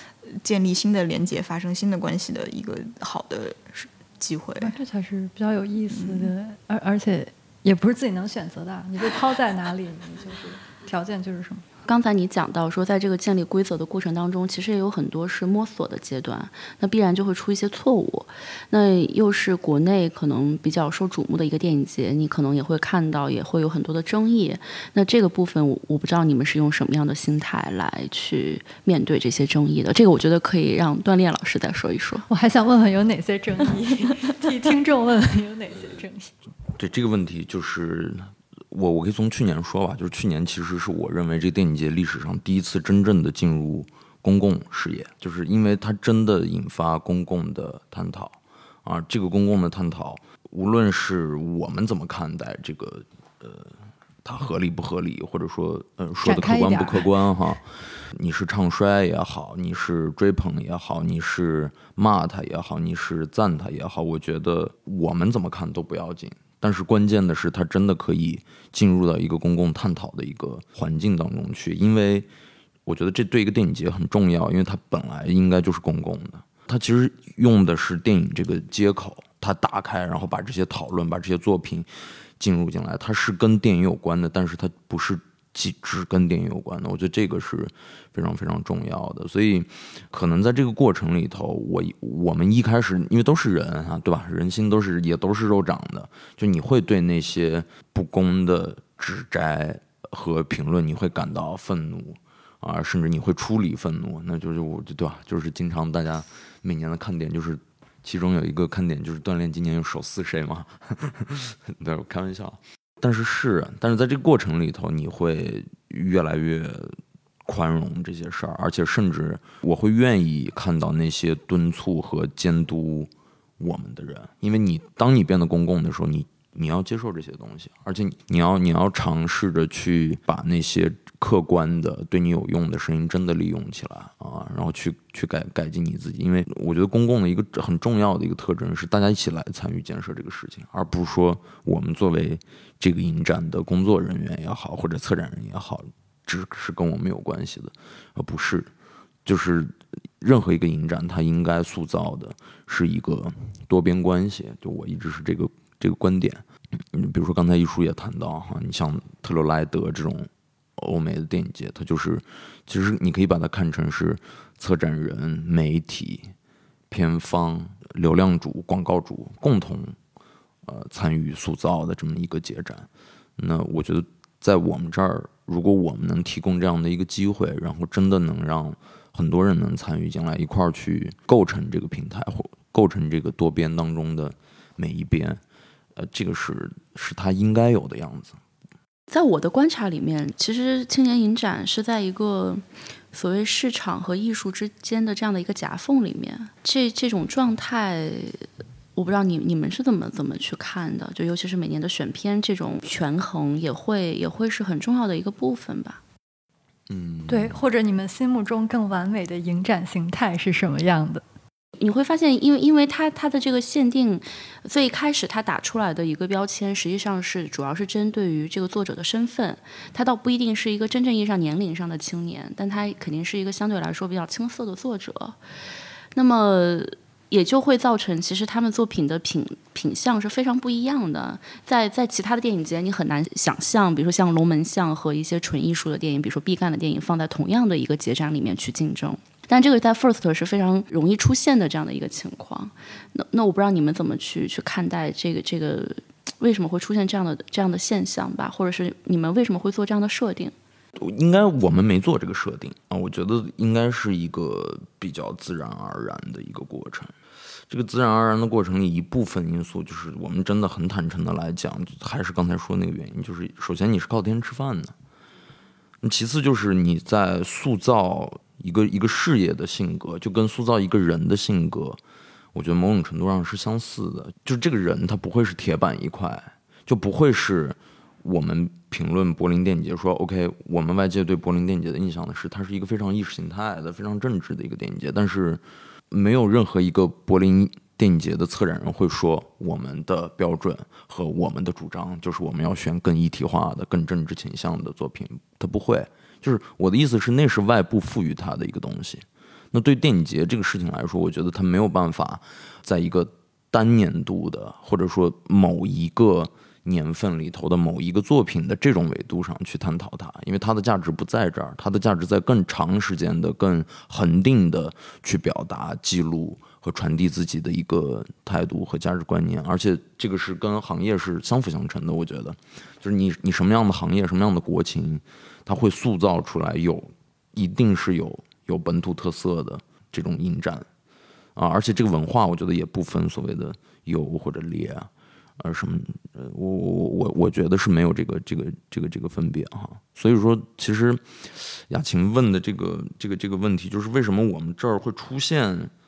建立新的连接、发生新的关系的一个好的机会，这才是比较有意思的。而而且也不是自己能选择的，你被抛在哪里，你就是条件就是什么。刚才你讲到说，在这个建立规则的过程当中，其实也有很多是摸索的阶段，那必然就会出一些错误。那又是国内可能比较受瞩目的一个电影节，你可能也会看到，也会有很多的争议。那这个部分，我我不知道你们是用什么样的心态来去面对这些争议的。这个我觉得可以让锻炼老师再说一说。我还想问问有哪些争议，替听众问问有哪些争议。对这个问题，就是我我可以从去年说吧，就是去年其实是我认为这个电影节历史上第一次真正的进入公共视野，就是因为它真的引发公共的探讨啊，这个公共的探讨，无论是我们怎么看待这个呃，它合理不合理，或者说呃说的客观不客观哈，你是唱衰也好，你是追捧也好，你是骂他也好，你是赞他也好，我觉得我们怎么看都不要紧。但是关键的是，它真的可以进入到一个公共探讨的一个环境当中去，因为我觉得这对一个电影节很重要，因为它本来应该就是公共的。它其实用的是电影这个接口，它打开，然后把这些讨论、把这些作品进入进来，它是跟电影有关的，但是它不是。只只跟电影有关的，我觉得这个是非常非常重要的。所以，可能在这个过程里头，我我们一开始因为都是人啊，对吧？人心都是也都是肉长的，就你会对那些不公的指摘和评论，你会感到愤怒啊，甚至你会出离愤怒。那就是我，对吧？就是经常大家每年的看点，就是其中有一个看点就是锻炼今年又守四谁嘛？对，我开玩笑。但是是，但是在这个过程里头，你会越来越宽容这些事儿，而且甚至我会愿意看到那些敦促和监督我们的人，因为你当你变得公共的时候，你。你要接受这些东西，而且你要你要尝试着去把那些客观的对你有用的声音真的利用起来啊，然后去去改改进你自己。因为我觉得公共的一个很重要的一个特征是大家一起来参与建设这个事情，而不是说我们作为这个影展的工作人员也好，或者策展人也好，只是跟我们有关系的，而不是就是任何一个影展它应该塑造的是一个多边关系。就我一直是这个。这个观点，嗯，比如说刚才一书也谈到哈，你像特罗莱德这种欧美的电影节，它就是其实你可以把它看成是策展人、媒体、片方、流量主、广告主共同呃参与塑造的这么一个节展。那我觉得在我们这儿，如果我们能提供这样的一个机会，然后真的能让很多人能参与进来，一块儿去构成这个平台或构成这个多边当中的每一边。呃，这个是是他应该有的样子。在我的观察里面，其实青年影展是在一个所谓市场和艺术之间的这样的一个夹缝里面。这这种状态，我不知道你你们是怎么怎么去看的？就尤其是每年的选片这种权衡，也会也会是很重要的一个部分吧。嗯，对，或者你们心目中更完美的影展形态是什么样的？你会发现，因为因为它它的这个限定，最开始它打出来的一个标签，实际上是主要是针对于这个作者的身份，他倒不一定是一个真正意义上年龄上的青年，但他肯定是一个相对来说比较青涩的作者。那么也就会造成，其实他们作品的品品相是非常不一样的。在在其他的电影节，你很难想象，比如说像《龙门巷》和一些纯艺术的电影，比如说毕赣的电影，放在同样的一个节展里面去竞争。但这个在 First 是非常容易出现的这样的一个情况。那那我不知道你们怎么去去看待这个这个为什么会出现这样的这样的现象吧？或者是你们为什么会做这样的设定？应该我们没做这个设定啊，我觉得应该是一个比较自然而然的一个过程。这个自然而然的过程里，一部分因素就是我们真的很坦诚的来讲，还是刚才说那个原因，就是首先你是靠天吃饭的，其次就是你在塑造。一个一个事业的性格，就跟塑造一个人的性格，我觉得某种程度上是相似的。就这个人，他不会是铁板一块，就不会是我们评论柏林电影节说 OK，我们外界对柏林电影节的印象的是，它是一个非常意识形态的、非常政治的一个电影节。但是，没有任何一个柏林电影节的策展人会说，我们的标准和我们的主张就是我们要选更一体化的、更政治倾向的作品，他不会。就是我的意思是，那是外部赋予它的一个东西。那对电影节这个事情来说，我觉得它没有办法在一个单年度的或者说某一个年份里头的某一个作品的这种维度上去探讨它，因为它的价值不在这儿，它的价值在更长时间的、更恒定的去表达、记录和传递自己的一个态度和价值观念，而且这个是跟行业是相辅相成的。我觉得，就是你你什么样的行业、什么样的国情，它会塑造出来有一定是有有本土特色的这种应战啊，而且这个文化，我觉得也不分所谓的优或者劣。呃，什么？呃，我我我我觉得是没有这个这个这个这个分别哈。所以说，其实雅琴问的这个这个这个问题，就是为什么我们这儿会出现